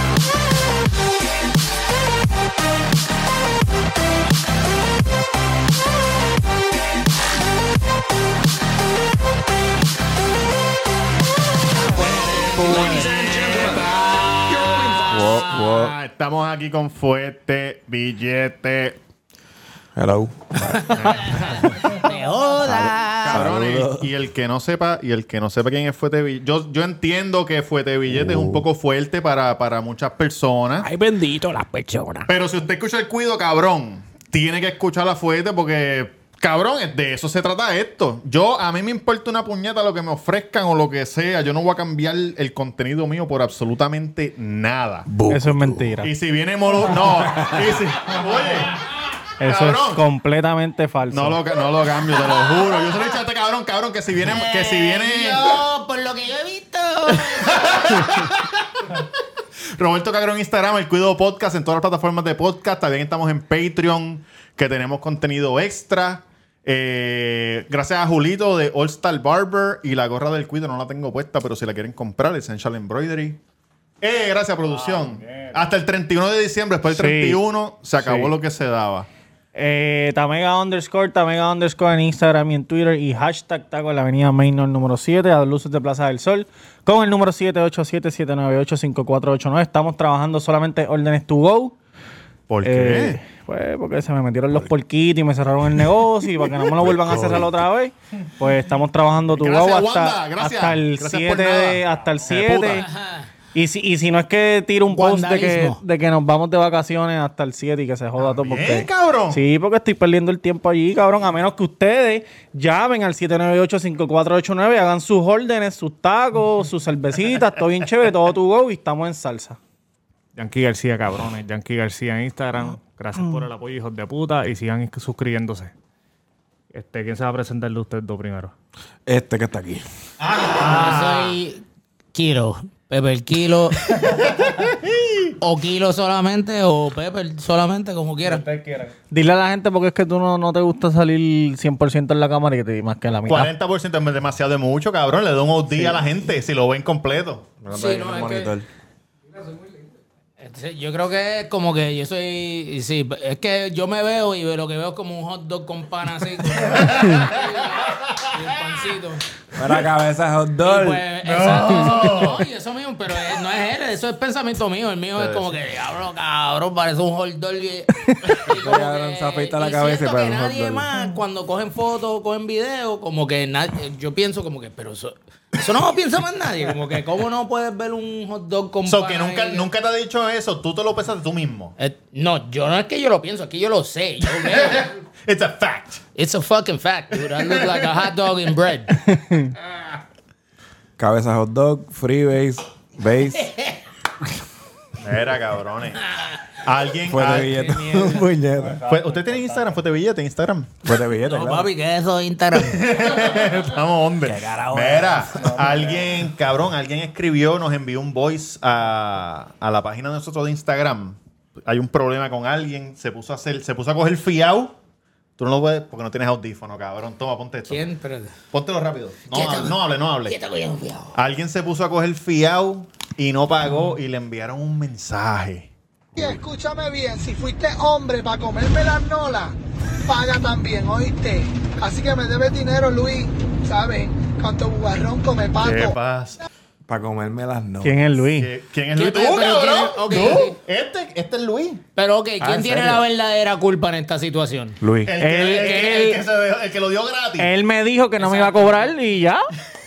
Ah, Estamos aquí con fuerte billete. Hello. Cabrones. Saludos. Y el que no sepa, y el que no sepa quién es Fuete Billete. Yo, yo entiendo que Fuete Billete es un poco fuerte para, para muchas personas. Ay, bendito las personas. Pero si usted escucha el cuido, cabrón, tiene que escuchar la fuerte porque, cabrón, es- de eso se trata esto. Yo, a mí me importa una puñeta lo que me ofrezcan o lo que sea. Yo no voy a cambiar el contenido mío por absolutamente nada. Eso es mentira. Y si viene Moro... No. Y si- oye... Eso cabrón. es completamente falso. No lo, ca- no lo cambio, te lo juro. Yo se lo he dicho a este cabrón, cabrón, que si viene, que si viene. Yo, por lo que yo he visto. Roberto Cagrón en Instagram, el Cuido Podcast en todas las plataformas de podcast. También estamos en Patreon, que tenemos contenido extra. Eh, gracias a Julito de All Star Barber y la gorra del Cuido no la tengo puesta, pero si la quieren comprar, Essential Embroidery. Eh, gracias, producción. Hasta el 31 de diciembre, después del Ah, Sí. 31, se acabó Sí. lo que se daba. Eh, Tamega underscore, Tamega underscore en Instagram y en Twitter y hashtag taco en la avenida Main North número 7 a las luces de Plaza del Sol con el número 787-798-5489. Estamos trabajando solamente órdenes to go. ¿Por Eh, qué? pues porque se me metieron los porquitos y me cerraron el negocio y para que no me lo vuelvan a cerrar otra vez, pues estamos trabajando tu Gracias, go hasta, Wanda, gracias. hasta el Gracias por 7 de- nada. hasta el Hija de 7. Y si, y si no es que tiro un post de que, Vandalismo. de que nos vamos de vacaciones hasta el 7 y que se joda todo Bien, porque... cabrón. Sí, porque estoy perdiendo el tiempo allí, cabrón. A menos que ustedes llamen al 798-5489, hagan sus órdenes, sus tacos, sus cervecitas, todo bien chévere, todo tu go y estamos en salsa. Yankee García, cabrones. Yankee García en Instagram. Gracias por el apoyo, hijos de puta. Y sigan suscribiéndose. Este, ¿Quién se va a presentar de ustedes dos primero? Este que está aquí. Yo soy Kilo. Pepper Kilo. o Kilo solamente o Pepper solamente, como quieran. Dile a la gente porque es que tú no, no te gusta salir 100% en la cámara y que te di más que en la mitad. 40% es demasiado de mucho, cabrón. Le doy un OD a la gente si lo ven completo. Sí, no, es que- Este, Yo creo que es como que yo soy. Sí, es que yo me veo y lo que veo es como un hot dog con pan así. con- y el pancito. Para cabeza hot Y dog. pues, exacto, eso, no, y eso mismo, pero eh, no es él, eso es pensamiento mío. El mío es como que, diablo, cabrón, parece un hot dog. Y, y como Cabrón, que- se afeita la y cabeza y siento parece que un hot nadie dog. más, cuando cogen fotos o cogen videos, como que nadie, yo pienso como que, pero eso, eso no lo piensa más nadie. Como que, ¿cómo no puedes ver un hot dog con So, pan que nunca, ahí? nunca te ha dicho eso, tú te lo pensaste tú mismo. Eh, no, yo no es que yo lo pienso, es que yo lo sé. Yo veo. It's a fact. It's a fucking fact, dude. I look like a hot dog in bread. Cabeza hot dog, freebase, base, Era, cabrones. Alguien. fue al- de billete. Puñeta. Fue- ¿Usted tiene Instagram? ¿Fue de billete Instagram? Fue de billete, No, claro. papi, que eso es Instagram. Estamos, hombre. Mira, alguien, cabrón, alguien escribió, nos envió un voice a, a la página de nosotros de Instagram. Hay un problema con alguien, se puso a hacer, se puso a coger fiao. Tú no lo puedes porque no tienes audífono, cabrón. Toma, ponte esto. ¿Quién? Pero, Póntelo rápido. No, Quieto. hable, no hable, no hable. ¿Qué te voy a enviar? Alguien se puso a coger fiao y no pagó y le enviaron un mensaje. Y escúchame bien, si fuiste hombre para comerme las nolas, paga también, ¿oíste? Así que me debes dinero, Luis, ¿sabes? Cuanto bugarrón come ¿Qué pato. pasa? Para comerme las no. ¿Quién es Luis? ¿Qué- ¿Quién es Luis? ¿Qué- ¿Tú, pero- pero cabrón? quién- ¿Tú? ok, ok. Este, este es Luis. Pero ok, Ah, ¿quién ¿en tiene serio? la verdadera culpa en esta situación? Luis. El que, Él- el que- el él- que se dejó- el que lo dio gratis. Él me dijo que no me iba a cobrar y ya.